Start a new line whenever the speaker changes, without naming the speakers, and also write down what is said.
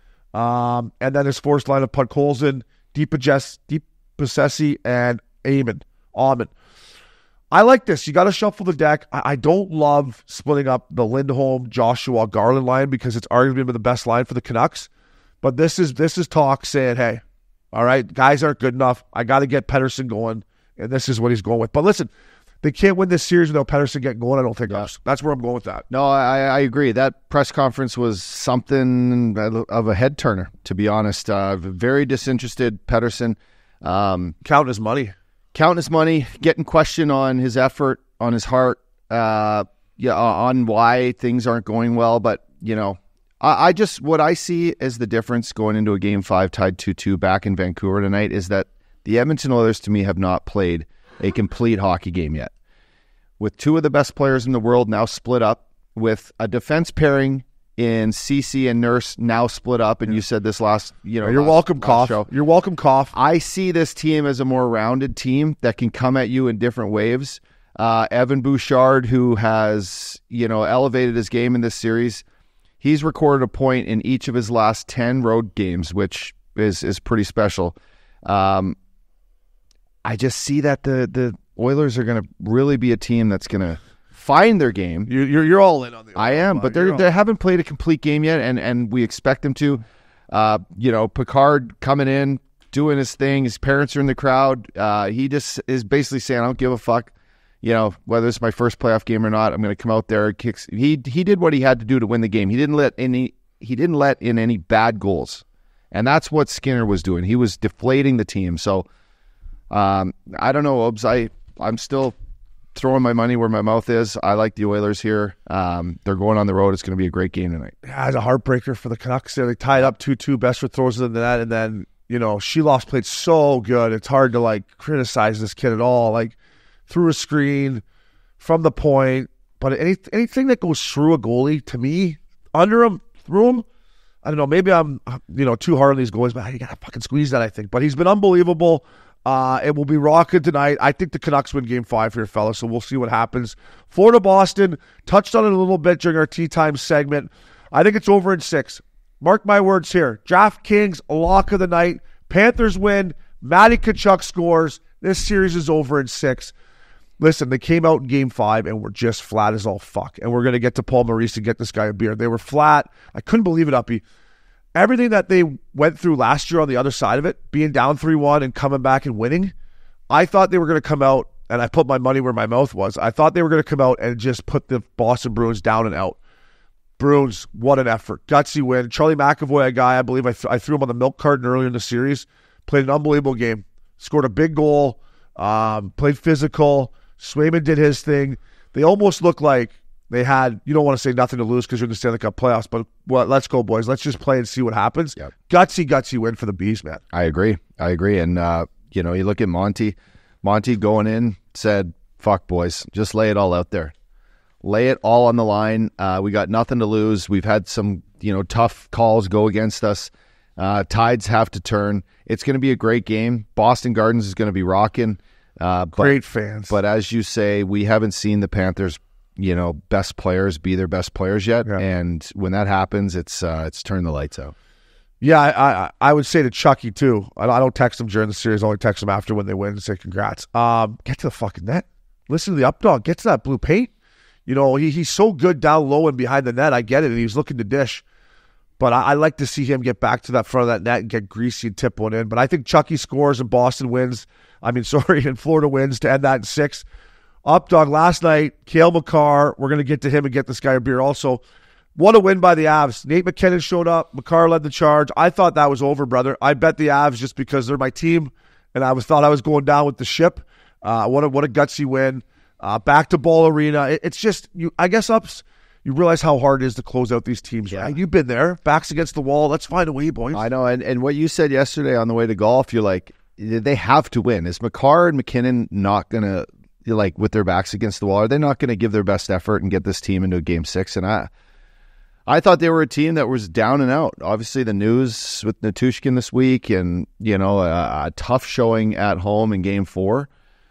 um, and then his fourth line of Podkolzin, Di Giuseppe, and Åman. Åman. I like this. You got to shuffle the deck. I, I, don't love splitting up the Lindholm, Joshua, Garland line because it's arguably been the best line for the Canucks. But this is this is talk saying, hey, all right, guys aren't good enough. I got to get Pettersson going, and this is what he's going with. But listen, they can't win this series without Pettersson getting going. I don't think yeah. that's where I'm going with that.
No, I, I agree. That press conference was something of a head turner, to be honest. Uh, very disinterested. Pettersson
um, counting his money,
counting his money, getting questioned on his effort, on his heart, uh, yeah, on why things aren't going well. But you know, I, I just what I see as the difference going into a game five tied two two back in Vancouver tonight is that the Edmonton Oilers to me have not played a complete hockey game yet with two of the best players in the world now split up, with a defense pairing in Ceci and Nurse now split up, and yeah. you said this last, you know,
you're
last,
welcome, cough. Show. You're welcome, cough.
I see this team as a more rounded team that can come at you in different waves. Uh, Evan Bouchard, who has you know elevated his game in this series, he's recorded a point in each of his last ten road games, which is is pretty special. Um, I just see that the the Oilers are going to really be a team that's going to find their game.
You're, you're, you're all in on the.
Oilers, I am, but they they haven't played a complete game yet, and and we expect them to. Uh, you know, Pickard coming in, doing his thing. His parents are in the crowd. Uh, he just is basically saying, "I don't give a fuck." You know, whether it's my first playoff game or not, I'm going to come out there. Kicks. He he did what he had to do to win the game. He didn't let any. He didn't let in any bad goals, and that's what Skinner was doing. He was deflating the team. So, um, I don't know, Obs. I I'm still throwing my money where my mouth is. I like the Oilers here. Um, they're going on the road. It's going to be a great game tonight.
Yeah, it's a heartbreaker for the Canucks. They tied up two two. Boeser throws in the net, and then you know Silovs played so good. It's hard to like criticize this kid at all. Like through a screen from the point, but any anything that goes through a goalie to me under him through him. I don't know. Maybe I'm, you know, too hard on these goalies, but you gotta fucking squeeze that. I think. But he's been unbelievable. Uh, it will be rocking tonight. I think the Canucks win game five here, fellas, so we'll see what happens. Florida Boston, touched on it a little bit during our tea time segment. I think it's over in six. Mark my words here. Kings lock of the night. Panthers win. Matty Tkachuk scores. This series is over in six. Listen, they came out in game five and were just flat as all fuck. And we're going to get to Paul Maurice and get this guy a beer. They were flat. I couldn't believe it, Uppy everything that they went through last year on the other side of it, being down 3 1 and coming back and winning, I thought they were going to come out, and I put my money where my mouth was. I thought they were going to come out and just put the Boston Bruins down and out. Bruins, what an effort. Gutsy win. Charlie McAvoy, a guy I believe I, th- I threw him on the milk carton earlier in the series, played an unbelievable game, scored a big goal, um, played physical. Swayman did his thing. They almost look like they had, you don't want to say nothing to lose because you're in the Stanley Cup playoffs, but well, let's go, boys. Let's just play and see what happens. Yep. Gutsy, gutsy win for the Bees, man.
I agree. I agree. And, uh, you know, you look at Monty. Monty going in said, fuck, boys, just lay it all out there. Lay it all on the line. Uh, we got nothing to lose. We've had some, you know, tough calls go against us. Uh, tides have to turn. It's going to be a great game. Boston Gardens is going to be rocking.
Uh, but, Great fans.
But as you say, we haven't seen the Panthers you know best players be their best players yet, yeah. and when that happens, it's uh, it's turn the lights out.
Yeah, I, I, I would say to Chucky too. I, I don't text him during the series. I only text him after when they win and say congrats. Um, get to the fucking net. Listen to the up dog. Get to that blue paint. You know he, he's so good down low and behind the net. I get it. And he's looking to dish, but I, I like to see him get back to that front of that net and get greasy and tip one in. But I think Chucky scores and Boston wins. I mean, sorry, and Florida wins to end that in six. Up dog last night, Cale Makar. We're going to get to him and get this guy a beer. Also, What a win by the Avs. Nate MacKinnon showed up. Makar led the charge. I thought that was over, brother. I bet the Avs just because they're my team, and I was thought I was going down with the ship. Uh, what a what a gutsy win. Uh, back to ball arena. It, it's just you. I guess ups. You realize how hard it is to close out these teams,
Yeah.
right? You've been there. Backs against the wall. Let's find a way, boys.
I know, and, and what you said yesterday on the way to golf, you're like, they have to win. Is Makar and MacKinnon not gonna like with their backs against the wall? Are they not gonna give their best effort and get this team into a game six? And I, I thought they were a team that was down and out. Obviously, the news with Nichushkin this week, and you know, a, a tough showing at home in Game Four.